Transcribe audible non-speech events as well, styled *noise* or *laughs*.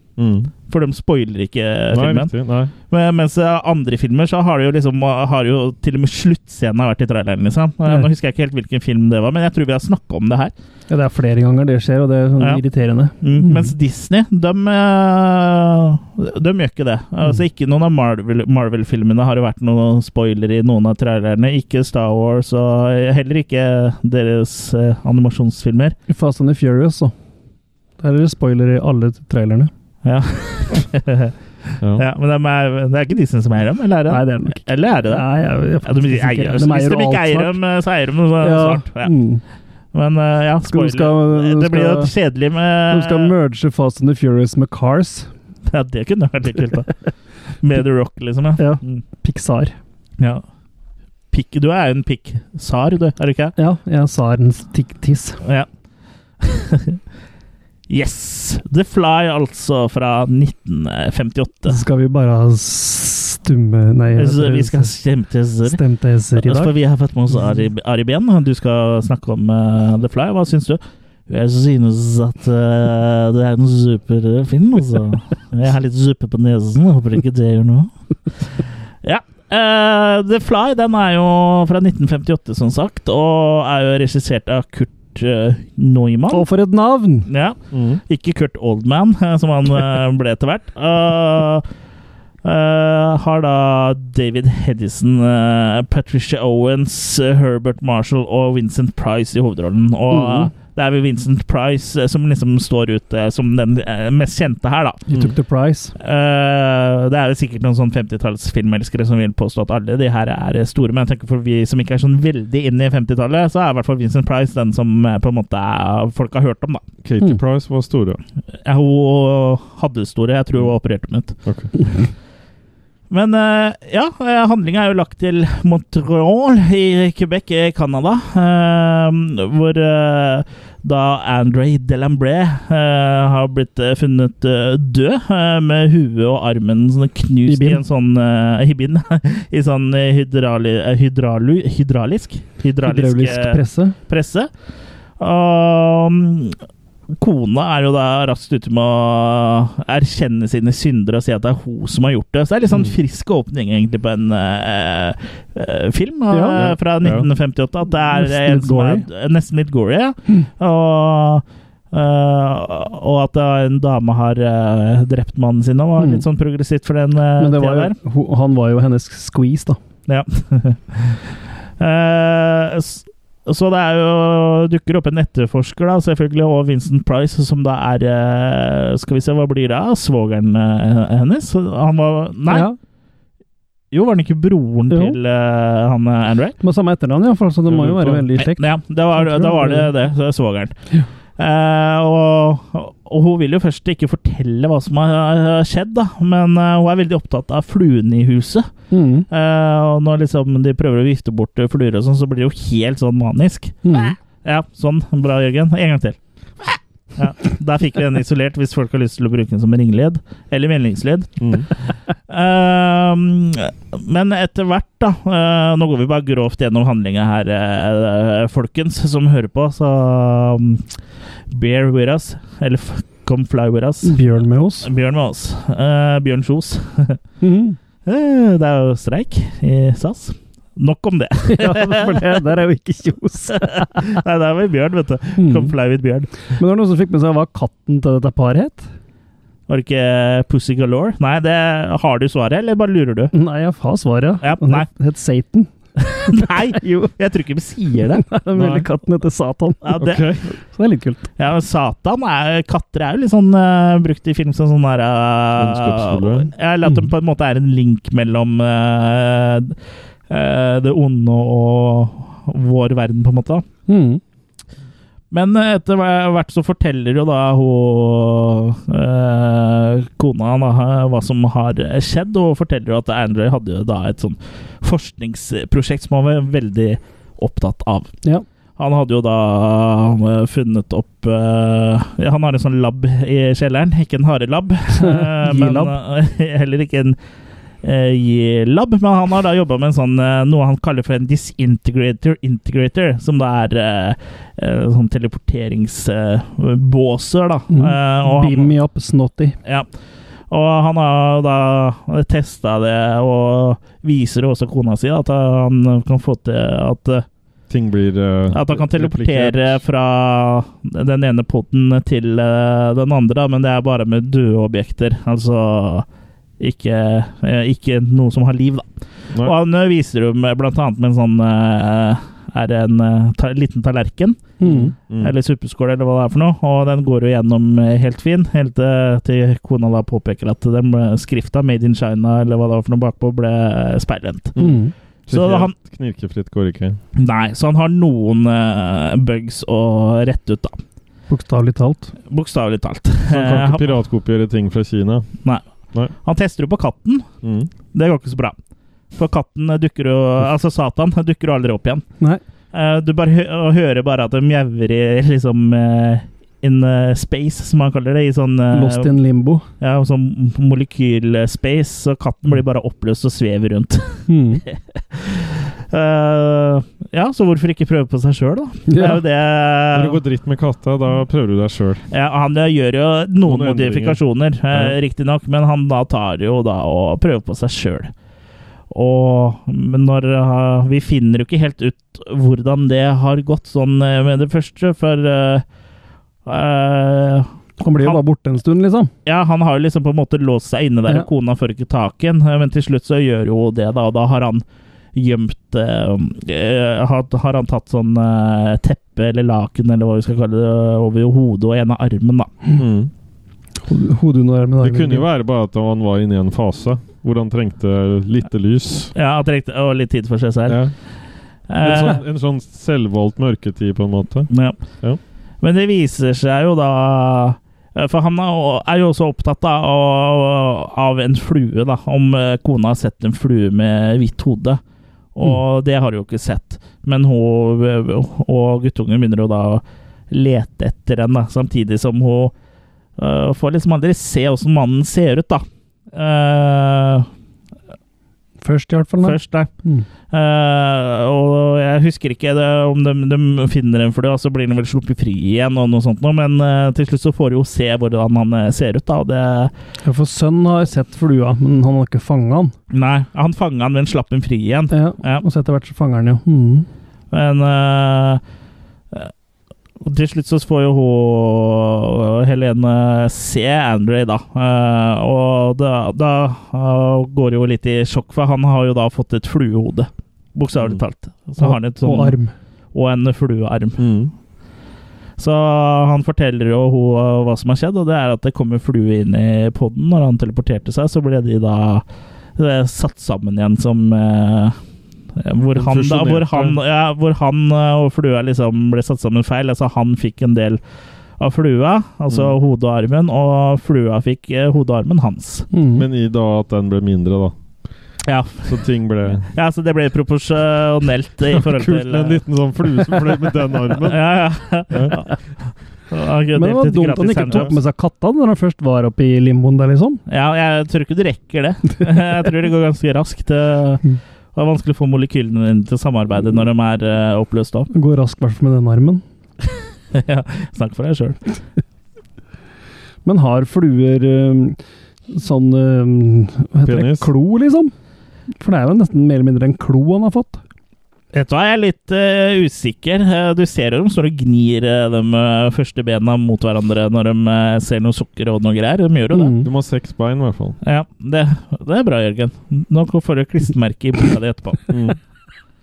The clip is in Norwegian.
Mm. For de spoiler ikke eh, Nei, filmen. riktig. Nei. Men- Mens eh, andre filmer så har det jo liksom Har jo til og med sluttscenen har vært i traileren, liksom. Eh, Mm. Nå husker jeg ikke helt hvilken film det var, men jeg tror vi har snakka om det her. Ja, det er flere ganger det skjer, og det er sånn Ja. irriterende. Mm. Mens Disney, de, eh, de gjør ikke det. Mm. Altså Ikke noen av Marvel- Marvel-filmene har det vært noen spoiler i noen av trailerne. Ikke Star Wars, og heller ikke deres eh, animasjonsfilmer. *laughs* Fast and the Furious, så. Der er det spoiler i alle trailerne. Ja. Ja. ja, men de er, det er ikke Disney som eier dem, eller er det? Nei, det er det nok. Eller er det det? Nei, jeg, jeg, Ja, de, eier, sikkert. hvis De de eier jo ikke alt eier snart. dem, eh, så eier de dem ja. Ja. snart. Ja. Mm. Men eh, ja, Skal spoiler. du- skal- det blir jo skal- kjedelig med De skal merge Fast and the Furious med Cars. Ja, det kunne vært litt kult, da. Med The Rock, liksom. Ja. Ja. Mm. Pixar. Ja. Pikk, du er jo en pikk-sar, du, er du ikke? Ja, jeg sa en stikk tiss. Ja. yes! The Fly, altså, fra 1958. Skal vi bare ha stumme Nei, eh, Så vi skal kjempe til Zuri. stemte s-er i For dag. vi har fått med oss Ari, Ari Ben. Du skal snakke om eh, The Fly. Hva syns du? Jeg synes at eh, det er en super film, altså. Jeg har litt suppe på nesen. jeg Håper ikke det gjør noe. Ja. eh, The Fly den er jo fra 1958, som sagt, og er jo regissert av Kurt eh, Neumann. Og for et navn! Ja. Mm. Ikke Kurt Oldman, eh, som han eh, ble etter hvert. Eh, eh, har da David Hedison, eh, Patricia Owens, eh, Herbert Marshall og Vincent Price i hovedrollen. Og eh, det er vel Vincent Price eh, som liksom står ut eh, som den eh, mest kjente her, da. You took the prize. Eh, det er jo sikkert noen sånn 50-tallsfilmelskere som vil påstå at alle de her er store, men jeg tenker for vi som ikke er sånn veldig inn i 50-tallet, så er i hvert fall Vincent Price den som eh, på en måte er, folk har hørt om, da. Katie Mm. Price var store. Ja, hun hadde store. Jeg tror hun opererte med et. Ok. Men eh, ja, handlinga er jo lagt til Montreal i Quebec i Canada. eh, hvor eh, da André Delambre eh, har blitt eh, funnet eh, død eh, med huet og armen sånn knust I bind. i en sånn eh, I bind. *laughs* I sånn eh, hydrauli, eh, hydralu, hydraulisk Hydraulisk eh, presse. presse. Og kona er jo da raskt ute med å erkjenne sine synder og si at det er hun som har gjort det. Så det er litt sånn Mm. frisk åpning egentlig på en eh, eh, film eh, Ja, ja. fra 1958. At det er Nesten litt Mm. en som er- nesten litt gory. Ja. Og eh, og at eh, en dame har eh, drept mannen sin. Det var Mm. litt sånn progressivt for den uh, Men det tida var der. jo, ho- han var jo hennes squeeze, da. Ja. Eh, s- så det er jo dukker opp en etterforsker, da, selvfølgelig, og Vincent Price, som da er eh, Skal vi se, hva blir det av svogeren eh, hennes? Han var Nei, Ja, jo, var han ikke broren Jo. til eh, han eh, Andre? med samme etternavn, iallfall, så det må jo være veldig kjekt. Nei, Ja, det var, Jeg tror da var det. det det. så er Svogeren. Eh, og, og hun vil jo først ikke fortelle hva som har skjedd, da, men eh, hun er veldig opptatt av fluene i huset. Mm. Eh, og når liksom de prøver å vifte bort eh, fluer og sånn, så blir det jo helt sånn manisk. Mm. Ja, sånn. Bra, Jørgen. En gang til. Ja, der fikk vi den isolert, hvis folk har lyst til å bruke den som ringlyd. Eller meldingslyd. Mm. Ehm, men etter hvert, da eh, Nå går vi bare grovt gjennom handlinga her, eh, eh, folkens som hører på, så um, Bear with us. Eller f- come fly with us. Bjørn med *laughs* oss. Bjørn med oss. Eh, Bjørn Kjos. *laughs* Mm. *laughs* Eh, Det er jo streik i SAS. Nok om det. Ja, for det der er jo ikke kjos. *laughs* Nei, det er vel Bjørn, vet du. Kom Mm. fly with Bjørn. Men det var noen som fikk med seg hva katten til dette paret het? Var det ikke Pussy Galore? Nei, det har du svaret, eller bare lurer du? Nei, jeg har svaret. Ja, Han Eh, nei. *laughs* het- het Satan. Nei! Mhm. Jo. Jeg tror ikke de *laughs* sier det. Den Nei. ville katten heter Satan. Ja, *laughs* det Ok. Så det er litt kult. ja, men Satan er Katter er jo litt sånn eh, brukt i film som sånn der eh, Ondskapsfulle. ja, Eller at det på en måte er en link mellom eh, eh, det onde og vår verden, på en måte. da. Mm. Men eh, etter hver- hvert så forteller jo da hun eh, kona da, hva som har eh, skjedd, og forteller jo at Android hadde jo da et sånn forskningsprosjekt som han var veldig opptatt av. Ja. Han hadde jo da eh, funnet opp eh, Han har en sånn lab i kjelleren, ikke en harelab. *laughs* eh, men, eh, *laughs* heller ikke en eh, G-lab, men han har da jobba med en sånn eh, noe han kaller for en disintegrator integrator, som da er eh, eh, sånn teleporteringsbåser, da. Mm. Eh, og han- Beam me up, snotty. ja. Og han har jo da testa det, og viser jo også kona si at han kan få til at eh, Ting blir eh, at han kan teleportere replikert. fra den ene poten til eh, den andre, da, men det er bare med døde objekter. Altså ikke, eh, ikke noe som har liv, da. Nei. Og han eh, viser jo med- blant annet med en sånn eh, er en eh, ta liten tallerken, Mm. Mm. eller suppeskål, eller hva det er for noe, og den går jo gjennom eh, helt fin, helt eh, til kona da påpeker at den ble- skrifta 'Made in China', eller hva det var for noe bakpå, ble eh, sperrent. Mm. Så Så helt han- Knirkefritt går ikke. Nei, så han har noen eh, bugs å rette ut, da. Bokstavelig talt. Bokstavelig talt. Så Eh, han kan han- ikke piratkopiere ting fra Kina. Han tester jo på katten. Mm. Det går ikke så bra. For katten dukker jo Altså, Satan *laughs* dukker jo aldri opp igjen. Nei. Eh, Du bare hø og hører bare at de mjauer i *laughs* liksom eh, In eh, space, som han kaller det. I sånn eh, Lost in limbo. ja, sånn molekylspace. Så katten blir bare oppløst og svever rundt. *laughs* Mm. Eh, ja, så hvorfor ikke prøve på seg sjøl, da? Det er Ja. jo det Når det går dritt med katta, da prøver du deg sjøl. Ja, han gjør jo noen Noen endringer. modifikasjoner, eh, Ja. riktignok, men han da tar jo da og prøver på seg sjøl. Og men når eh, Vi finner jo ikke helt ut hvordan det har gått sånn eh, med det første, for eh, eh, Han blir jo Han- bare borte en stund, liksom. ja, han har jo liksom på en måte låst seg inne der, Ja. og kona får ikke tak i ham. Men til slutt så gjør jo det, da, og da har han gjemt eh, eh, har, har han tatt sånn eh, teppe eller laken, eller hva vi skal kalle det, over hodet og ene armen, da. Mm. Hod- Hodet under armen. Det armen kunne jo under. være bare at han var inne i en fase hvor han trengte lite lys. Ja, at det riktig, og litt tid for seg selv. Ja. En, Eh, sånn, en sånn selvvalgt mørketid, på en måte. ja. Ja. Men det viser seg jo da eh, For han er jo- er jo også opptatt da, av, av en flue, da. Om eh, kona har sett en flue med hvitt hode. Og Mm. det har hun jo ikke sett. Men hun og guttungen begynner jo da å lete etter henne, da, samtidig som hun eh, får liksom aldri se åssen mannen ser ut, da. Eh, Først, i hvert fall. Nei. først, da. Mm. Eh, og jeg husker ikke det, om de, de finner en for det, og så blir den vel sluppet fri igjen, og noe sånt noe, men eh, til slutt så får du jo se hvordan han eh, ser ut, da. og Det, Ja, for sønnen har sett flua, men han har ikke fanget han. nei, han fanga han, men slapp den fri igjen. Ja. Ja. Og så etter hvert så fanger han jo. Mm. Men eh, eh, og til slutt så får jo hun eh, Helene se Andre, da. Eh, og da, da eh, går det jo litt i sjokk, for han har jo da fått et fluehode. Bokstavelig Mm. talt. Så har han et sånn, Og arm. og en fluearm. Så han forteller jo hun eh, hva som har skjedd, og det er at det kommer flue inn i poden. Når han teleporterte seg, så ble de da eh, satt sammen igjen som eh, hvor han, da, hvor, han, ja, hvor han eh, og flua liksom ble satt sammen feil. Altså han fikk en del av flua, altså Mm. hodet og armen, og flua fikk eh, hodet og armen hans. Mm. Men i da at den ble mindre, da. Ja. Så ting ble ja, så det ble proporsjonelt i *laughs* forhold til Kult eh, med en liten sånn flue som fløy med den *laughs* armen. ja, ja. Ja. Han kunne men delt ut det var dumt han gratis ikke sandwich. tok med seg katta når han først var oppe i limboen der, liksom. Ja, jeg tror ikke du rekker det. *laughs* Jeg tror det går ganske raskt. Mm. eh, Det er vanskelig å få molekylene dine til å samarbeide når de er eh, oppløst opp. Går raskt i hvert fall med den armen. Ja, Snakk for deg sjøl. Men har fluer øhm, sånn øhm, Hva heter Penis? det? Klo, liksom? For det er jo nesten mer eller mindre en klo han har fått. Vet du hva, jeg er litt eh, usikker. Eh, du ser jo de står og gnir eh, de eh, første bena mot hverandre når de eh, ser noe sukker og noe greier. De gjør jo det. Mm. Du må ha seks bein, i hvert fall. *laughs* Ja, det, det er bra, Jørgen. Nå får du klistremerke i boka di etterpå. Mm.